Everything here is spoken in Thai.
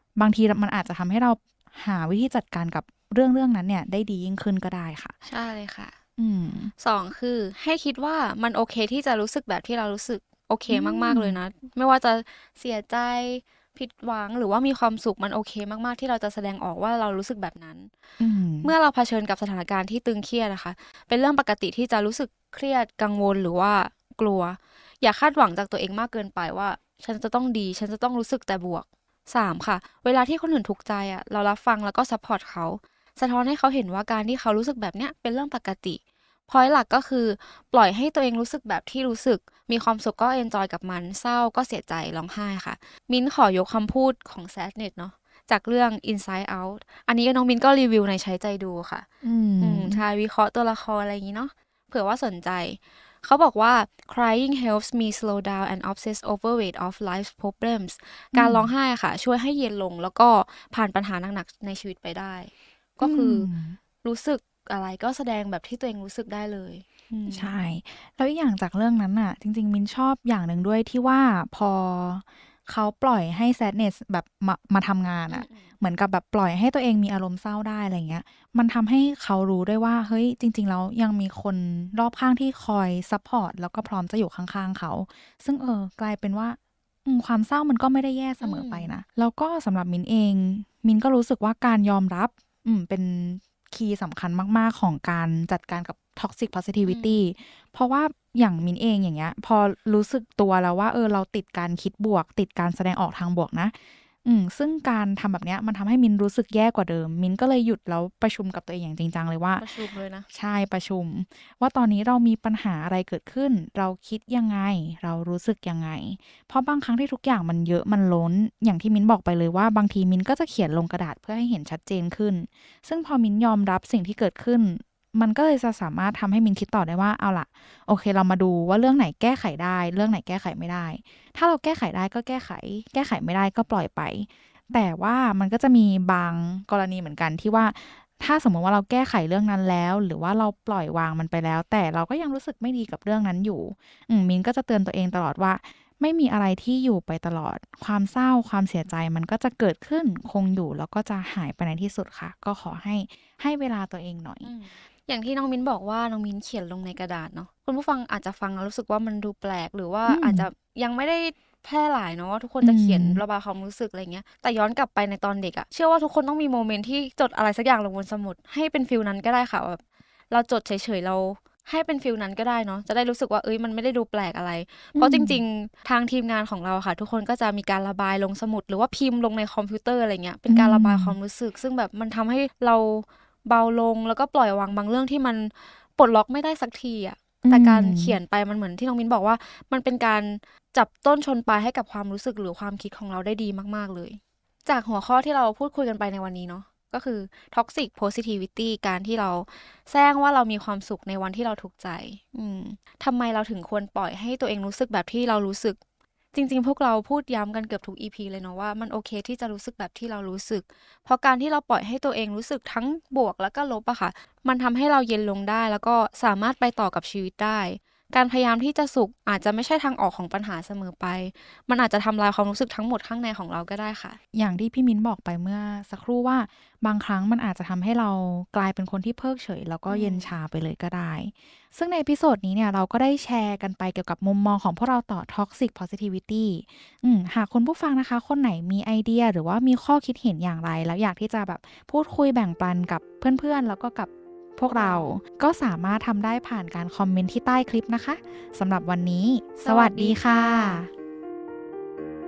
บางทีมันอาจจะทำให้เรา หาวิธีจัดการกับเรื่องเรื่องนั้นเนี่ย ได้ดียิ่งขึ้นก็ได้ค่ะ ใช่เลยค่ะอืมสองคือให้คิดว่ามันโอเคที่จะรู้สึกแบบที่เรารู้สึกโอเคอืมมาก ๆ เลยนะ ไม่ว่าจะเสียใจผิดหวังหรือว่ามีความสุขมันโอเคมากๆ ที่เราจะแสดงออกว่าเรารู้สึกแบบนั้นอืมเมื่อเราเผชิญกับสถานการณ์ที่ตึงเครียดนะคะ เป็นเรื่องปกติที่จะรู้สึกเครียดกังวลหรือว่ากลัว อย่าคาดหวังจากตัวเองมากเกินไปว่า ฉันจะต้องดี ฉันจะต้องรู้สึกแต่บวก สามค่ะ เวลาที่คนอื่นทุกข์ใจอะเรารับฟังแล้วก็ซัพพอร์ตเขา สะท้อนให้เขาเห็นว่าการที่เขารู้สึกแบบเนี้ยเป็นเรื่องปกติพอยหลักก็คือ ปล่อยให้ตัวเองรู้สึกแบบที่รู้สึก มีความสุขก็เอนจอยกับมัน เศร้าก็เสียใจร้องไห้ค่ะ มิ้นขอยกคำพูดของ Sadness เนาะจากเรื่อง Inside Out อันนี้น้องมิ้นก็รีวิวในใช้ใจดูค่ะ อืมอืมใช่วิเคราะห์ตัวละครอะไรอย่างนี้เนาะเผื่อว่าสนใจ เขาบอกว่า crying helps me slow down and obsess over weight of life's problems การร้องไห้อะค่ะ ช่วยให้เย็นลงแล้วก็ผ่านปัญหาหนักๆในชีวิตไปได้ ก็คืออมรู้สึกอะไรก็แสดงแบบที่ตัวเองรู้สึกได้เลยอืมใช่ แล้วอีกอย่างจากเรื่องนั้นน่ะ จริง ๆ มินชอบอย่างหนึ่งด้วยที่ว่าพอ เขาปล่อยให้ sadness แบบมามาทำงานอะเหมือนกับแบบปล่อยให้ตัวเองมีอารมณ์เศร้าได้อะไรเงี้ย มันทำให้เขารู้ด้วยว่า เฮ้ยจริง ๆ แล้วยังมีคนรอบข้างที่คอยซัพพอร์ตแล้วก็พร้อมจะอยู่ข้างๆเขา ซึ่งเออกลายเป็นว่าอืมความเศร้ามันก็ไม่ได้แย่เสมอไปนะ แล้วก็สำหรับมินเอง มินก็รู้สึกว่าการยอมรับ อืมเป็น คีย์สำคัญมาก ๆ ของการจัดการกับ toxic positivity เพราะว่าอย่างมินเองอย่างเงี้ย พอรู้สึกตัวแล้วว่าเออเราติดการคิดบวก ติดการแสดงออกทางบวกนะ อืม ซึ่งการทำแบบเนี้ยมันทำให้มินรู้สึกแย่กว่าเดิม มินก็เลยหยุดแล้วประชุมกับตัวเองอย่างจริงจังเลยว่า ประชุมเลยนะ ใช่ประชุม ว่าตอนนี้เรามีปัญหาอะไรเกิดขึ้น เราคิดยังไง เรารู้สึกยังไง เพราะบางครั้งที่ทุกอย่างมันเยอะมันล้น อย่างที่มินบอกไปเลยว่าบางทีมินก็จะเขียนลงกระดาษเพื่อให้เห็นชัดเจนขึ้น ซึ่งพอมินยอมรับสิ่งที่เกิดขึ้น มันก็เลยจะสามารถทำให้มินคิดต่อได้ว่าเอาละโอเค เรามาดูว่าเรื่องไหนแก้ไขได้ เรื่องไหนแก้ไขไม่ได้ ถ้าเราแก้ไขได้ก็แก้ไข แก้ไขไม่ได้ก็ปล่อยไป แต่ว่ามันก็จะมีบางกรณีเหมือนกันที่ว่าถ้าสมมติว่าเราแก้ไขเรื่องนั้นแล้ว หรือว่าเราปล่อยวางมันไปแล้ว แต่เราก็ยังรู้สึกไม่ดีกับเรื่องนั้นอยู่ อืมินก็จะเตือนตัวเองตลอดว่า ไม่มีอะไรที่อยู่ไปตลอด ความเศร้าความเสียใจมันก็จะเกิดขึ้นคงอยู่แล้วก็จะหายไปในที่สุดค่ะ ก็ขอให้ให้เวลาตัวเองหน่อย อืมอย่างที่น้องมิ้นบอกว่าน้องมิ้นเขียนลงในกระดาษเนาะคุณผู้ฟังอาจจะฟังแล้วรู้สึกว่ามันดูแปลกหรือว่าอืม อาจจะยังไม่ได้แพร่หลายเนาะว่าทุกคนจะเขียนอืม ระบายความรู้สึกอะไรเงี้ยแต่ย้อนกลับไปในตอนเด็กอะเชื่อว่าทุกคนต้องมีโมเมนต์ที่จดอะไรสักอย่างลงบนสมุดให้เป็นฟิลนั้นก็ได้ค่ะแบบเราจดเฉยๆเราให้เป็นฟิลนั้นก็ได้เนาะจะได้รู้สึกว่าเอ้ยมันไม่ได้ดูแปลกอะไร เพราะจริง ๆ ทางทีมงานของเราค่ะ ทุกคนก็จะมีการระบายลงสมุด หรือว่าพิมพ์ลงในคอมพิวเตอร์อะไรเงี้ยเป็นการระบายความรู้สึก ซึ่งแบบมันทำให้เรา เบาลงแล้วก็ปล่อยวางบางเรื่องที่มันปลดล็อกไม่ได้สักทีอะแต่การอืมเขียนไปมันเหมือนที่น้องมิ้นบอกว่า มันเป็นการจับต้นชนปลายให้กับความรู้สึกหรือความคิดของเราได้ดีมากๆเลย จากหัวข้อที่เราพูดคุยกันไปในวันนี้เนาะก็คือ toxic positivity การที่เราแซงว่าเรามีความสุขในวันที่เราทุกข์ใจ อืมทำไมเราถึงควรปล่อยให้ตัวเองรู้สึกแบบที่เรารู้สึก จริง ๆ พวกเราพูดย้ำกันเกือบทุก EP เลยเนาะว่ามันโอเคที่จะรู้สึกแบบที่เรารู้สึก เพราะการที่เราปล่อยให้ตัวเองรู้สึกทั้งบวกแล้วก็ลบอะค่ะ มันทำให้เราเย็นลงได้ แล้วก็สามารถไปต่อกับชีวิตได้ การพยายามที่จะสุขอาจจะไม่ใช่ทางออกของปัญหาเสมอไป มันอาจจะทำลายความรู้สึกทั้งหมดข้างในของเราก็ได้ค่ะ อย่างที่พี่มิ้นบอกไปเมื่อสักครู่ว่าบางครั้งมันอาจจะทำให้เรากลายเป็นคนที่เพิกเฉย แล้วก็อืมเย็นชาไปเลยก็ได้ ซึ่งในเอพิโซดนี้เนี่ยเราก็ได้แชร์กันไปเกี่ยวกับมุมมองของพวกเราต่อ toxic positivity อืมหากคุณผู้ฟังนะคะ คนไหนมีไอเดียหรือว่ามีข้อคิดเห็นอย่างไร แล้วอยากที่จะแบบพูดคุยแบ่งปันกับเพื่อนๆ แล้วก็กับ พวกเราก็สามารถทำได้ผ่านการคอมเมนต์ที่ใต้คลิปนะคะสำหรับวันนี้ สวัสดีค่ะ